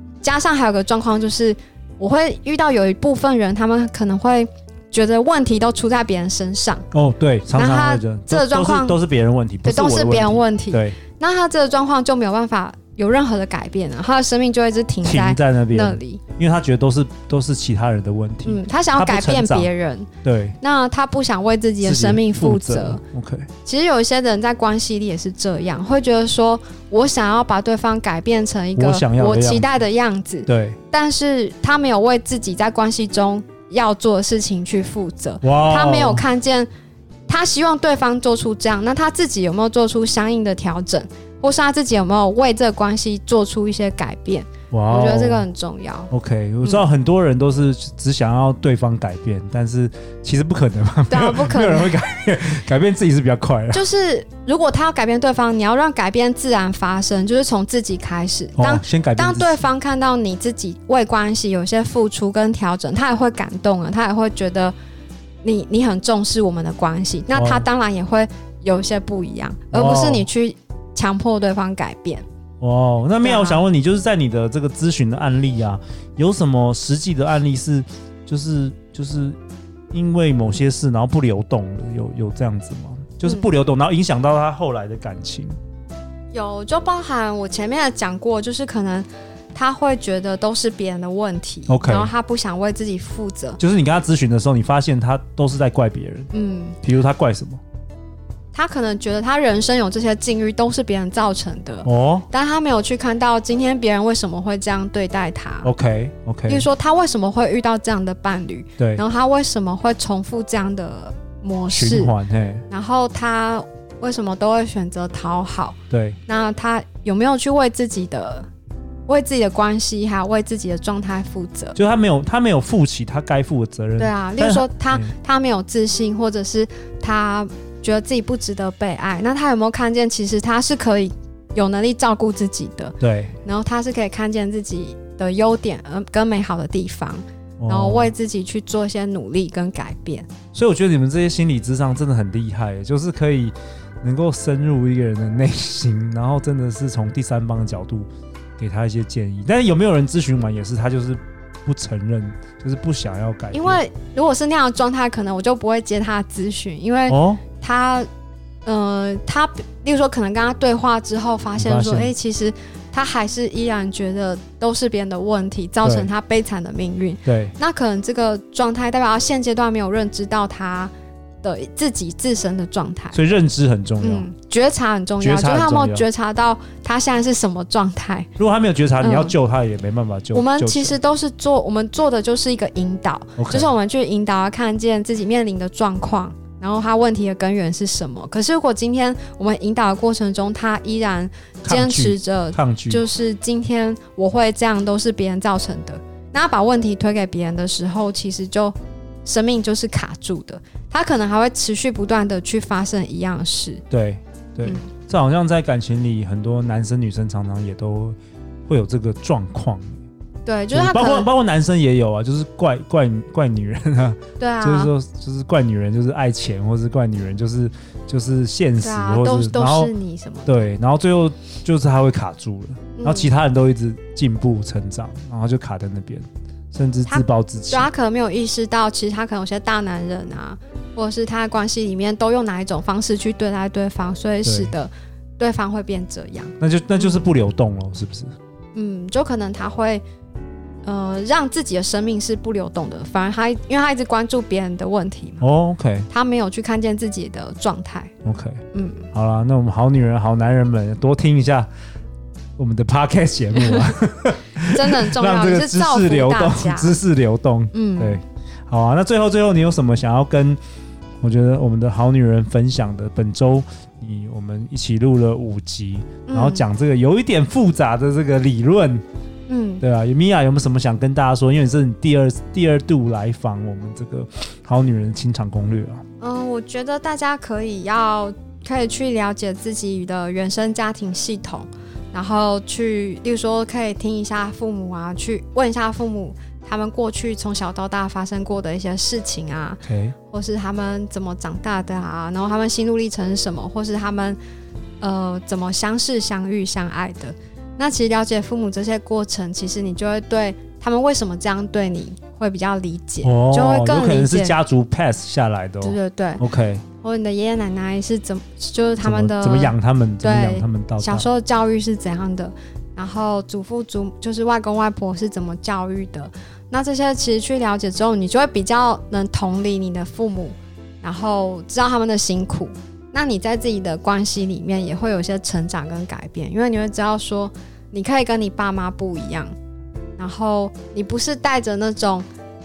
加上还有个状况，就是我会遇到有一部分人，他们可能会觉得问题都出在别人身上，哦，对，常那常他会这样，都这个状都是况都是别人问题，不对，是都我的是别人问题。对，那他这个状况就没有办法有任何的改变了，他的生命就会一直停停在在那那边，里。因为他觉得都是都是其他人的问题。嗯，他想要他不改成变长别人，对，那他不想为自己的自己生命负负责。。 OK，其实有一些人在关系里也是这样，会觉得说我想要把对方改变成一个我想要的样子期待的样子，对，但是他没有为自己在关系中要做的事情去负责，哇哦，他没有看见，他希望对方做出这样，那他自己有没有做出相应的调整，或是他自己有没有为这个关系做出一些改变？哇哦，我觉得这个嗯很重要。 OK，我知道很多人都是只想要对方改变，但是其实不可能嘛，对啊，不可没有人能。会改变， 改变自己是比较快啊的。就是如果他要改变对方，你要让改变自然发生，就是从自己开始。当哦、先改变当自己对方看到你自己为关系有一些付出跟调整，他也会感动啊，他也会觉得你你很重视我们的关系，那他哦当然也会有一些不一样，而不是你去强迫对方改变。哦，那对妙，啊我想问你，就是在你的这个咨询的案例啊，有什么实际的案例是，就是就是因为某些事然后不流动了，有有这样子吗？就是嗯不流动，然后影响到他后来的感情。有就包含我前面也讲过，就是可能他会觉得都是别人的问题 OK 然后他不想为自己负责。就是你跟他咨询的时候，你发现他都是在怪别人，嗯，比如他怪什么？他可能觉得他人生有这些境遇都是别人造成的，哦但他没有去看到今天别人为什么会这样对待他。 ，OK 比 OK，如说，他为什么会遇到这样的伴侣，对然，后他为什么会重复这样的模式循，环，嘿，然后他为什么都会选择讨好？对，那他有没有去为自己的、为自己的关系，还有为自己的状态负责？就他没有他没有负起他该负的责任。对啊，例但如是说他嗯他没有自信，或者是他觉得自己不值得被爱，那他有没有看见其实他是可以有能力照顾自己的，对，然后他是可以看见自己的优点，呃，跟美好的地方，然后哦为自己去做一些努力跟改变。所以我觉得你们这些心理智商真的很厉害，就是可以能够深入一个人的内心，然后真的是从第三方的角度给他一些建议。但是有没有人咨询完也是他就是不承认，就是不想要改变？因为如果是那样的状态，可能我就不会接他的咨询，因为哦，他，呃，他，例如说，可能跟他对话之后，发现说，发哎、现其实他还是依然觉得都是别人的问题，造成他悲惨的命运。对，那可能这个状态代表他现阶段没有认知到他的自己自身的状态。所以认知很重要。嗯，觉察很重要，觉就是察很他有重没要有觉察到他现在是什么状态？如果他没有觉察，嗯你要救他也没办法救。我们救其实都是做，我们做的就是一个引导， OK 就是我们去引导他看见自己面临的状况，然后他问题的根源是什么。可是如果今天我们引导的过程中，他依然坚持着，抗拒，就是今天我会这样都是别人造成的，那他把问题推给别人的时候，其实就生命就是卡住的，他可能还会持续不断的去发生一样的事。对对、嗯这好像在感情里，很多男生女生常常也都会有这个状况。对，就是他包可括嗯能包括男生也有啊，就是怪怪怪女人啊，对啊，就是说，就是怪女人就是爱钱，或是怪女人就是就是现实，对啊，或都是然都后是你什么的？对，然后最后就是他会卡住了，然嗯后其他人都一直进步成长，然后就卡在那边，甚至自暴自弃对。他啊可能没有意识到，其实他可能有些大男人啊，或者是他的关系里面都用哪一种方式去对待对方，所以使得对方会变这样。那就那就是不流动了，是不是？嗯，就可能他会呃，让自己的生命是不流动的，反而他因为他一直关注别人的问题嘛， ？OK 他没有去看见自己的状态。 OK，嗯，好啦，那我们好女人、好男人们多听一下我们的 Podcast 节目啊，真的很 重让要，这也个是知造识流福动大家，。知识流动。嗯，对，好啊。那最后最后，你有什么想要跟我觉得我们的好女人分享的？本周你我们一起录了五集，嗯然后，讲这个有一点复杂的这个理论，嗯，对啊，米娅有没有什么想跟大家说？因为这是你第二第二度来访我们这个好女人情场攻略啊。嗯，我觉得大家可以要可以去了解自己的原生家庭系统，然后去，例如说可以听一下父母啊，去问一下父母他们过去从小到大发生过的一些事情啊， OK，或是他们怎么长大的啊，然后他们心路历程是什么，或是他们呃怎么相识、相遇、相爱的。那其实了解父母这些过程，其实你就会对他们为什么这样对你会比较理解，哦，就会有更可理能是解。家族 pass 下来的、对哦。对对， OK，或者你的爷爷奶奶是怎么，就是他们的怎么怎么养他们，怎么对养他们到大小时候教育是怎样的，然后祖父祖就是外公外婆是怎么教育的，那这些其实去了解之后，你就会比较能同理你的父母，然后知道他们的辛苦。那你在自己的关系里面也会有一些成长跟改变，因为你会知道说，你可以跟你爸妈不一样，然后你不是带着那种